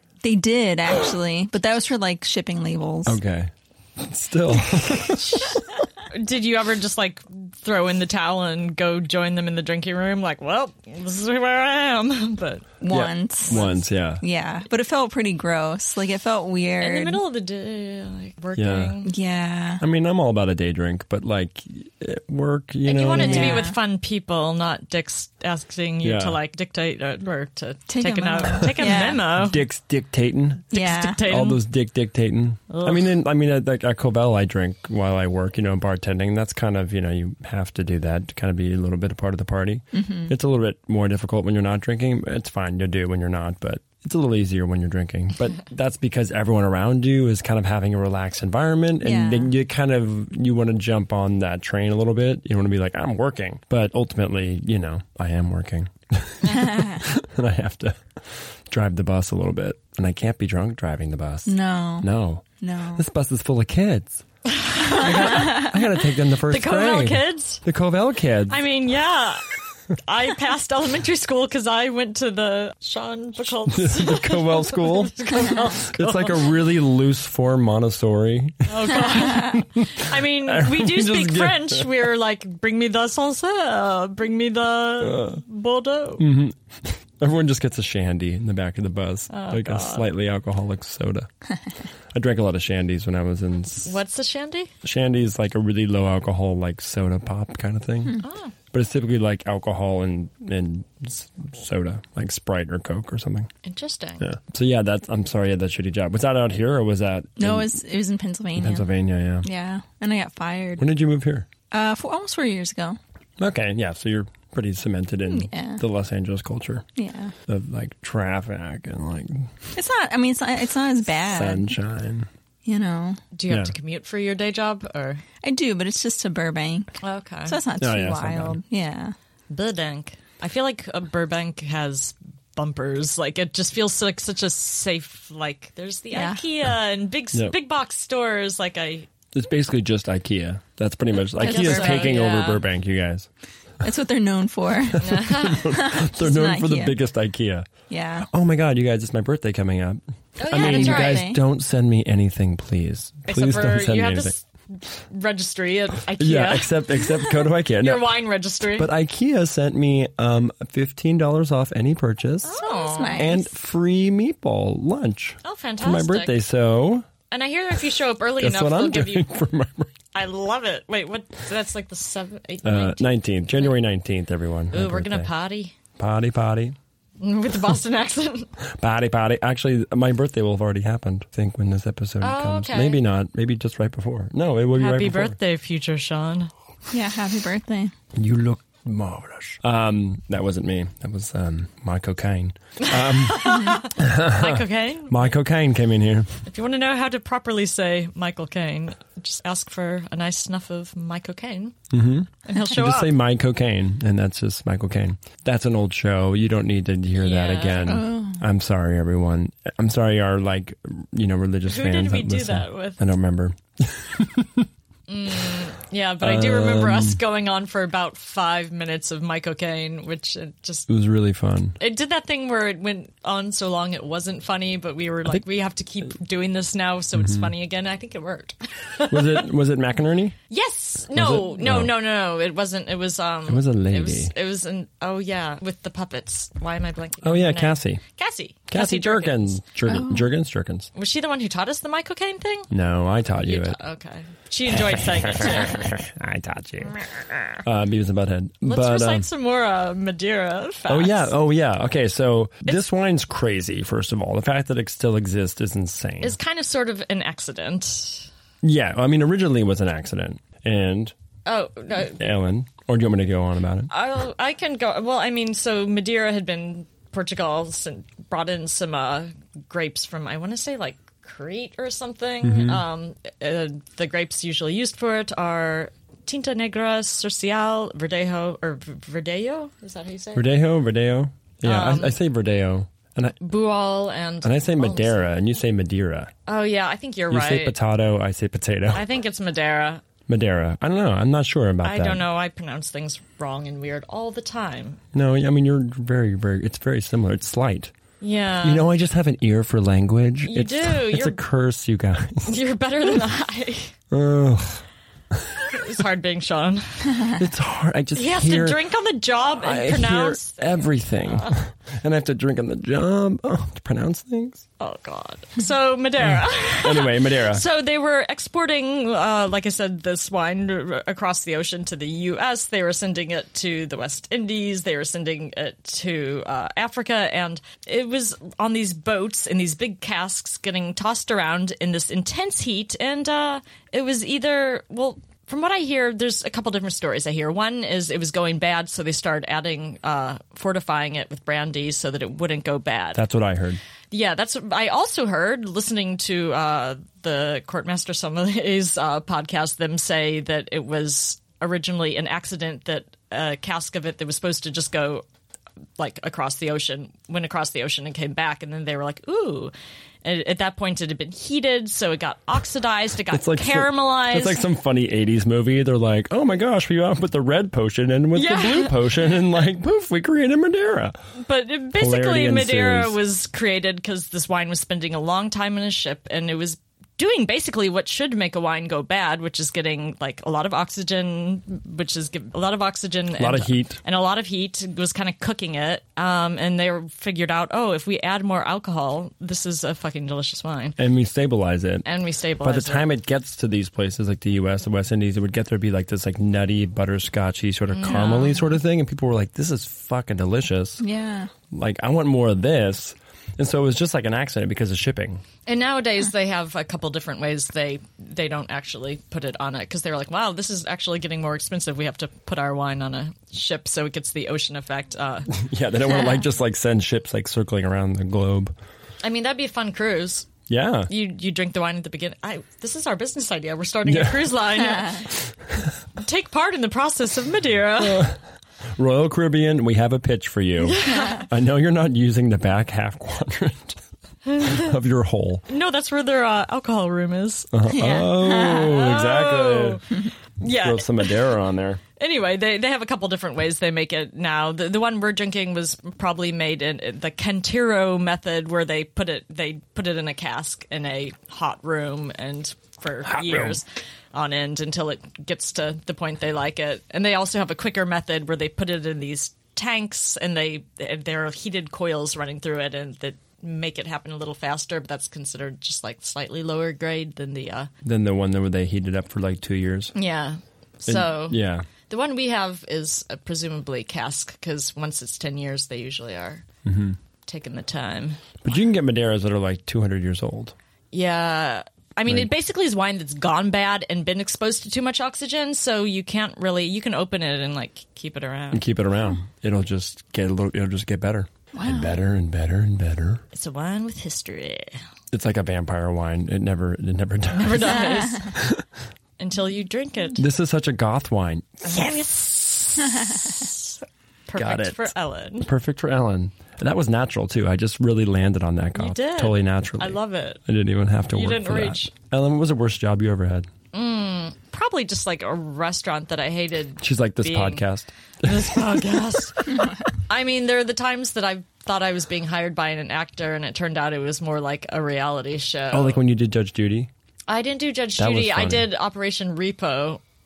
They did actually, but that was for like shipping labels. Okay. Still. Did you ever just like throw in the towel and go join them in the drinking room? Like, well, this is where I am. But Once. Yeah. Once, yeah. But it felt pretty gross. Like it felt weird. in the middle of the day, like working. Yeah. Yeah. I mean, I'm all about a day drink, but like at work, you know. You want it to be Yeah. with fun people, not dicks asking you Yeah. to like dictate uh, or to take, Take a a memo. note, take a Yeah. memo. Dicks dictating. Yeah. Dictating. All those dick dictating. I mean, then, I mean, at, like at Covell, I drink while I work, you know, bartending. That's kind of, you know, you have to do that to kind of be a little bit a part of the party. It's a little bit more difficult when you're not drinking. It's fine, you do when you're not, but it's a little easier when you're drinking. But that's because everyone around you is kind of having a relaxed environment, and Yeah. then you kind of you want to jump on that train a little bit. You want to be like, I'm working, but ultimately, you know, I am working, and I have to drive the bus a little bit, and I can't be drunk driving the bus. No. No. No. This bus is full of kids. I, gotta, I gotta take them to the first Cornell grade. kids. The Covell kids. I mean, yeah. I passed elementary school because I went to the Sean Buckholz. the Covell school. It's like a really loose form Montessori. Oh god! I mean, we do Just speak get- French. We're like, bring me the Sancerre, bring me Uh. the Bordeaux. Mm. Everyone just gets a shandy in the back of the bus, like a slightly alcoholic soda. I drank a lot of shandies when I was in. What? What's the shandy? Shandy is like a really low alcohol, like soda pop kind of thing. Oh, But it's typically like alcohol and, and s- soda, like Sprite or Coke or something. Interesting. Yeah. So yeah, that's. I'm sorry, I had that shitty job. Was that out here or was that No, in it was, it was in Pennsylvania. Pennsylvania? Yeah. Yeah. And I got fired. When did you move here? Uh, for almost four years ago. Okay, yeah. So you're pretty cemented in Yeah. the Los Angeles culture Yeah, of like traffic and like it's not. I mean, it's not. It's not as bad. sunshine. You know, Do you Yeah. have to commute for your day job or? I do, but it's just to Burbank, Okay. so it's not Oh, too yeah, it's not bad. wild. yeah, Burbank. I feel like uh Burbank has bumpers. Like it just feels like such a safe. Like there's the Yeah. IKEA and big Yep. big box stores. Like I It's basically just IKEA. That's pretty much IKEA's so, taking yeah. over Burbank, you guys. That's what they're known for. They're known not for the IKEA. biggest IKEA. yeah. Oh my god, you guys, it's my birthday coming up. Oh, I yeah, mean, that's you right. guys don't send me anything, please. Except Please don't for send you me have anything. this registry at IKEA. Yeah, except except go to IKEA. No, Your wine registry. but IKEA sent me um, fifteen dollars off any purchase Oh, that's nice. and free meatball lunch oh, for fantastic. my birthday. So And I hear if you show up early that's enough, what they'll I'm give doing you. for my birthday. I love it. Wait, what? So that's like the seven, eight, Uh, nine. 19th, January 19th, everyone. Ooh, we're gonna potty potty, potty, with the Boston accent. potty, potty. Actually, my birthday will have already happened. I think when this episode comes, Oh, okay. maybe not. Maybe just right before. No, it will be Happy right before. birthday, future Sean. Yeah, happy birthday. You look marvelous. Um, that wasn't me. That was um my cocaine. Michael Caine. My cocaine came in here. If you want to know how to properly say Michael Caine, just ask for a nice snuff of Michael Caine, mm-hmm. and he'll show Just up. say my cocaine, and that's just my cocaine. That's an old show. You don't need to hear that Yeah. Oh. again. I'm sorry, everyone. I'm sorry, our like you know religious Who did fans. we do listen. that with? I don't remember. yeah, but I do Um, remember us going on for about five minutes of Michael Caine, which it just It was really fun. it did that thing where it went on so long it wasn't funny, but we were like, we have to uh, keep doing this now so mm-hmm. it's funny again. I think it worked. Was it was it McInerney? Yes. No. it? No. Oh. No. No. No. It wasn't. It was. Um. It was a lady. It was, it was an. Oh yeah, with the puppets. Why am I blanking? Oh on her yeah, name? Cassie. Cassie. Oh. Cassie Jerkins. Jerkins. Jerkins. Jerkins. Was she the one who taught us the Michael Caine thing? No, I taught you it. Okay. She enjoyed saying it too. I taught you. Uh, Beavis and Butthead. Let's but, recite um, some more uh, Madeira facts. Oh yeah, oh yeah. Okay, so this wine's crazy. First of all, the fact that it still exists is insane. It's kind of sort of an accident. yeah, I mean, originally it was an accident, and Oh no. Ellen, or do you want me to go on about it? I'll, I can go. Well, I mean, so Madeira had been Portugal and brought in some uh, grapes from I want to say like Crete or something. Mm-hmm. Um, uh, the grapes usually used for it are Tinta Negra, Cercial, Verdejo, or V- Verdejo. Is that how you say? it? Verdejo, Verdeo. Yeah, Um, I, I say Verdeo, and I, Bual and and I say Madeira, and you say Madeira. Oh yeah, I think you're You say oh. right. potato, I say potato. I think it's Madeira. Madeira. I don't know. I'm not sure about I that. don't know. I pronounce things wrong and weird all the time. No, I mean you're very, very. It's very similar. It's slight. Yeah, You know, I just have an ear for language. You it's, do. It's You're- a curse, you guys. you're better than I. Ugh. it's hard being Sean. It's hard. I just He has hear, to drink on the job and I pronounce. hear everything, and I have to drink on the job oh, to pronounce things. Oh God! So Madeira. Anyway, Madeira. so they were exporting, uh, like I said, this wine r- across the ocean to the U.S. They were sending it to the West Indies. They were sending it to uh, Africa, and it was on these boats in these big casks, getting tossed around in this intense heat. And uh, it was either well. From what I hear, there's a couple different stories I hear. One is it was going bad, so they started adding, uh, fortifying it with brandy so that it wouldn't go bad. That's what I heard. Yeah, that's. I also heard listening to uh, the Courtmaster Sommelier's uh, podcast them say that it was originally an accident that a cask of it that was supposed to just go like across the ocean went across the ocean and came back, and then they were like, "Ooh." And at that point, it had been heated, so it got oxidized. It got It's like some- caramelized. it's like some funny '80s movie. They're like, "Oh my gosh, we went with the red potion and with Yeah. the blue potion, and like, poof, we created Madeira." But it- basically, Polarity Madeira ensues. was created because this wine was spending a long time in a ship, and it was doing basically what should make a wine go bad, which is getting like a lot of oxygen, which is give, a lot of oxygen, a lot of heat. and a lot of heat was kind of cooking it. Um, and they were- figured out, oh, if we add more alcohol, this is a fucking delicious wine, And we stabilize it. and we By stabilize. the time it gets to these places like the U.S. the West Indies, it would get there be like this like nutty butterscotchy sort of caramely sort of thing, and people were like, "This is fucking delicious." Yeah. like I want more of this. And so it was just like an accident because of shipping. And nowadays they have a couple different ways they they don't actually put it on it because they're like, wow, this is actually getting more expensive. We have to put our wine on a ship so it gets the ocean effect. Uh, Yeah, they don't want to like just like send ships like circling around the globe. I mean, that'd be a fun cruise. Yeah. You you drink the wine at the beginning. I, this is our business idea. We're starting a Yeah. cruise line. Take part in the process of Madeira. Royal Caribbean, we have a pitch for you. I know you're not using the back half quadrant. of your hole. No, that's where their uh, alcohol room is. Oh, exactly. yeah. Throw some Madeira on there. Anyway, they, they have a couple different ways they make it now. The, the one we're drinking was probably made in in the Cantiro method, where they put it they put it in a cask in a hot room and for years on end until it gets to the point they like it. And they also have a quicker method where they put it in these tanks and they there are heated coils running through it and that make it happen a little faster. But that's considered just like slightly lower grade than the uh, Then the one that they heated up for like two years. yeah. So Yeah. the one we have is uh, presumably cask because once it's 10 years, they usually are Mm-hmm. taking the time. But you can get Madeiras that are like 200 years old. Yeah. I mean, Right. it basically is wine that's gone bad and been exposed to too much oxygen, so you can't really, you can open it and like keep it around. Keep it around. It'll just get a little, it'll just get better. And better and better and better. It's a wine with history. It's like a vampire wine. It never, it never dies. Never dies. Until you drink it. This is such a goth wine. Yes. Perfect Got it. for Ellen. Perfect for Ellen. And that was natural too. I just really landed on that goth. You did. Totally naturally. I love it. I didn't even have to You work didn't for that. reach. Ellen, what was the worst job you ever had? Probably just like a restaurant that I hated. She's like this Being- podcast. this podcast. I mean, there are the times that I thought I was being hired by an actor, and it turned out it was more like a reality show. Oh, like when you did Judge Judy. I didn't do Judge That was Judy. I funny. did Operation Repo.